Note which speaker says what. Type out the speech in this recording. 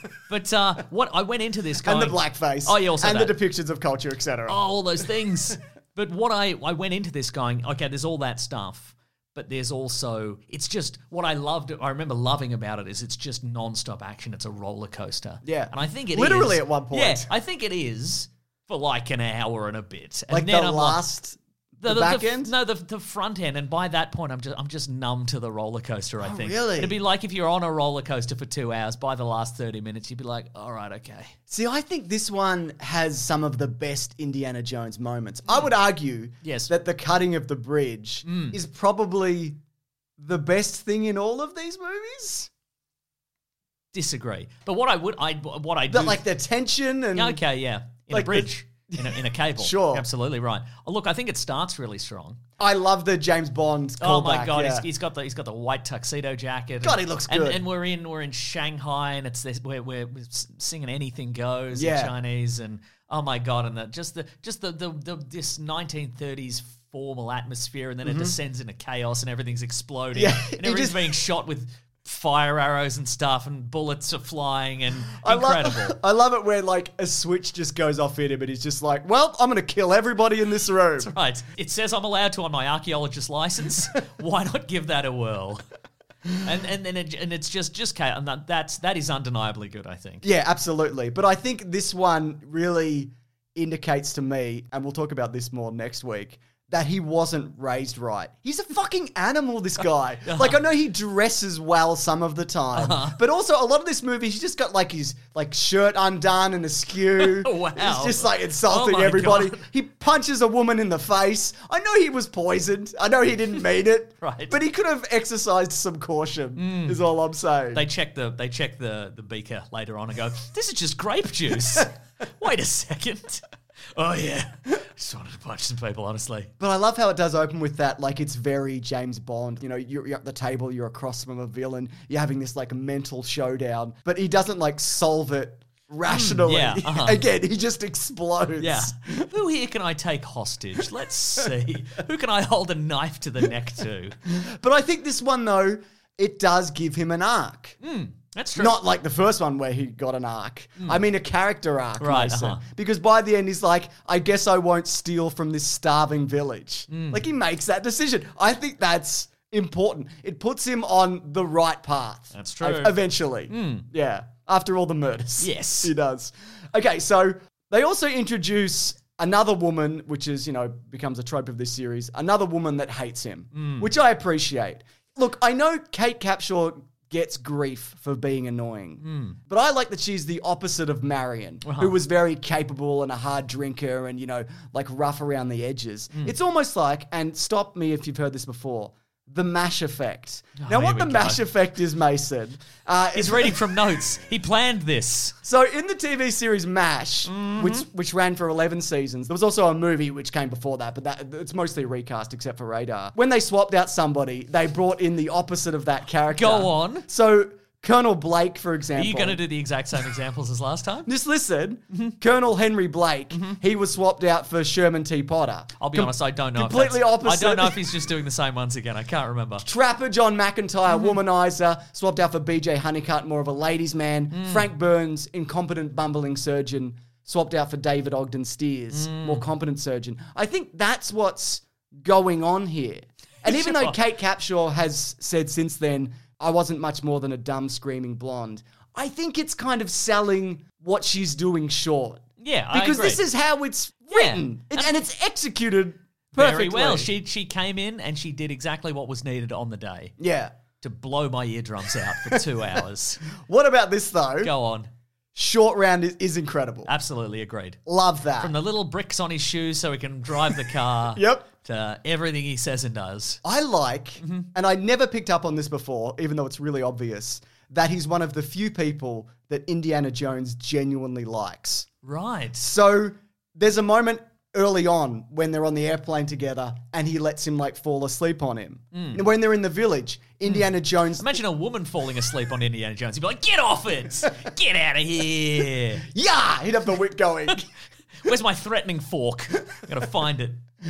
Speaker 1: but uh, what I went into this going,
Speaker 2: and the blackface.
Speaker 1: Oh, yeah, also
Speaker 2: And
Speaker 1: that.
Speaker 2: the depictions of culture, etc.
Speaker 1: oh, all those things. but what I, I went into this going, okay, there's all that stuff, but there's also, it's just what I loved, I remember loving about it is it's just nonstop action. It's a roller coaster.
Speaker 2: Yeah.
Speaker 1: And I think it is
Speaker 2: Literally at one point.
Speaker 1: Yeah, I think it is for like an hour and a bit. And
Speaker 2: like the
Speaker 1: then I'm
Speaker 2: last. the back
Speaker 1: f-
Speaker 2: end?
Speaker 1: no, the, the front end, and by that point, I'm just I'm just numb to the roller coaster. I think
Speaker 2: Oh, really?
Speaker 1: it'd be like if you're on a roller coaster for two hours. By the last thirty minutes, you'd be like, "All right, okay."
Speaker 2: See, I think this one has some of the best Indiana Jones moments. I would argue
Speaker 1: Yes. Mm.
Speaker 2: that the cutting of the bridge is probably the best thing in all of these movies.
Speaker 1: Disagree. But what I would, I what I do,
Speaker 2: That like the tension and
Speaker 1: Yeah, okay, yeah, in
Speaker 2: Like
Speaker 1: a
Speaker 2: the-
Speaker 1: bridge, in, a, in a cable,
Speaker 2: Sure.
Speaker 1: absolutely right. Oh, look, I think it starts really strong.
Speaker 2: I love the James Bond callback.
Speaker 1: Oh my god,
Speaker 2: yeah.
Speaker 1: he's, he's got the he's got the white tuxedo jacket.
Speaker 2: God,
Speaker 1: and-
Speaker 2: he looks
Speaker 1: and,
Speaker 2: good.
Speaker 1: And we're in we're in Shanghai, and it's this we're we're, we're s- singing anything goes
Speaker 2: Yeah.
Speaker 1: in Chinese, and oh my god, and the, just the just the, the the this 1930s formal atmosphere, and then it descends into chaos, and everything's exploding,
Speaker 2: Mm-hmm. Yeah,
Speaker 1: and
Speaker 2: he
Speaker 1: everything's
Speaker 2: just-
Speaker 1: being shot with fire arrows and stuff, and bullets are flying, and
Speaker 2: I
Speaker 1: incredible.
Speaker 2: love, I love it where like a switch just goes off in him and he's just like, well, I'm going to kill everybody in this room.
Speaker 1: Right. It says I'm allowed to on my archaeologist license. Why not give that a whirl? And and then it, and it's just just chaos. And that, that's that is undeniably good. I think.
Speaker 2: Yeah, absolutely. But I think this one really indicates to me, and we'll talk about this more next week, that he wasn't raised right. He's a fucking animal, this guy.
Speaker 1: Uh-huh.
Speaker 2: Like I know he dresses well some of the time, but also a lot of this movie, he's just got like his like shirt undone and askew.
Speaker 1: Wow.
Speaker 2: He's just like insulting
Speaker 1: Oh my
Speaker 2: everybody.
Speaker 1: God.
Speaker 2: He punches a woman in the face. I know he was poisoned. I know he didn't mean it.
Speaker 1: Right. Hmm.
Speaker 2: But he could have exercised some caution, is all I'm saying.
Speaker 1: They check the they check the the beaker later on and go, this is just grape juice. Wait a second. Oh yeah, just wanted to punch some people. Honestly,
Speaker 2: But I love how it does open with that, like it's very James Bond. You know, you're, you're at the table, you're across from a villain, you're having this like mental showdown, but he doesn't like solve it rationally.
Speaker 1: yeah, uh-huh.
Speaker 2: Again, he just explodes.
Speaker 1: yeah. Who here can I take hostage? Let's see. Who can I hold a knife to the neck to?
Speaker 2: But I think this one though, it does give him an arc.
Speaker 1: That's true. Hmm.
Speaker 2: Not like the first one where he got an arc. I mean a character arc,
Speaker 1: Right,
Speaker 2: Mason.
Speaker 1: uh-huh.
Speaker 2: Because by the end he's like, I guess I won't steal from this starving village.
Speaker 1: Hmm.
Speaker 2: Like he makes that decision. I think that's important. It puts him on the right path.
Speaker 1: That's true.
Speaker 2: ev- Eventually. Yeah. After all the murders.
Speaker 1: Hmm. Yes.
Speaker 2: He does. Okay, so they also introduce another woman, which is, you know, becomes a trope of this series, another woman that hates him,
Speaker 1: Hmm.
Speaker 2: which I appreciate. Look, I know Kate Capshaw gets grief for being annoying,
Speaker 1: Hmm.
Speaker 2: but I like that she's the opposite of Marion,
Speaker 1: Uh-huh.
Speaker 2: who was very capable and a hard drinker and, you know, like rough around the edges.
Speaker 1: Hmm.
Speaker 2: It's almost like, and stop me if you've heard this before. The mash effect. now,
Speaker 1: Oh, here
Speaker 2: what
Speaker 1: we
Speaker 2: the
Speaker 1: go.
Speaker 2: mash effect is, Mason, uh, is
Speaker 1: He's reading from notes. He planned this.
Speaker 2: so in the TV series MASH,
Speaker 1: Mm-hmm.
Speaker 2: which which ran for 11 seasons, there was also a movie which came before that, but that it's mostly recast except for Radar. When they swapped out somebody, they brought in the opposite of that character.
Speaker 1: Go on.
Speaker 2: So Colonel Blake, for
Speaker 1: Are
Speaker 2: example.
Speaker 1: you going to do Mm-hmm. the exact same examples as last time?
Speaker 2: Just listen. Colonel Henry Blake,
Speaker 1: Mm-hmm.
Speaker 2: he was swapped out for Sherman T. Potter.
Speaker 1: I'll be
Speaker 2: Com-
Speaker 1: honest. I don't know. if
Speaker 2: Completely
Speaker 1: that's-
Speaker 2: opposite.
Speaker 1: I don't know if he's just doing the same ones again. I can't remember.
Speaker 2: Trapper John McIntyre,
Speaker 1: Mm-hmm.
Speaker 2: womanizer, swapped out for BJ Honeycutt, more of a ladies' man.
Speaker 1: Mm.
Speaker 2: Frank Burns, incompetent, bumbling surgeon, swapped out for David Ogden Steers,
Speaker 1: Mm.
Speaker 2: more competent surgeon. I think that's what's going on here. And even though
Speaker 1: Sure.
Speaker 2: Kate Capshaw has said since then, I wasn't much more than a dumb, screaming blonde, I think it's kind of selling what she's doing short.
Speaker 1: Yeah, I
Speaker 2: Because
Speaker 1: agree.
Speaker 2: this is how it's
Speaker 1: Yeah.
Speaker 2: written It- and it's executed
Speaker 1: very
Speaker 2: perfectly.
Speaker 1: well. She she came in and she did exactly what was needed on the day
Speaker 2: yeah.
Speaker 1: to blow my eardrums out for two hours.
Speaker 2: What about this though?
Speaker 1: Go on.
Speaker 2: Short round is, is incredible.
Speaker 1: Absolutely agreed.
Speaker 2: Love that.
Speaker 1: From the little bricks on his shoes so he can drive the car.
Speaker 2: Yep.
Speaker 1: To everything he says and does.
Speaker 2: I like,
Speaker 1: Mm-hmm.
Speaker 2: and I never picked up on this before, even though it's really obvious, that he's one of the few people that Indiana Jones genuinely likes.
Speaker 1: Right.
Speaker 2: So there's a moment early on when they're on the airplane together and he lets him like fall asleep on him.
Speaker 1: Mm.
Speaker 2: And when they're in the village, Indiana Jones,
Speaker 1: Imagine a woman falling asleep on Indiana Jones. He'd be like, "Get off it! Get out of here!
Speaker 2: yeah, he'd have the whip going.
Speaker 1: Where's my threatening fork? I'm gonna find it."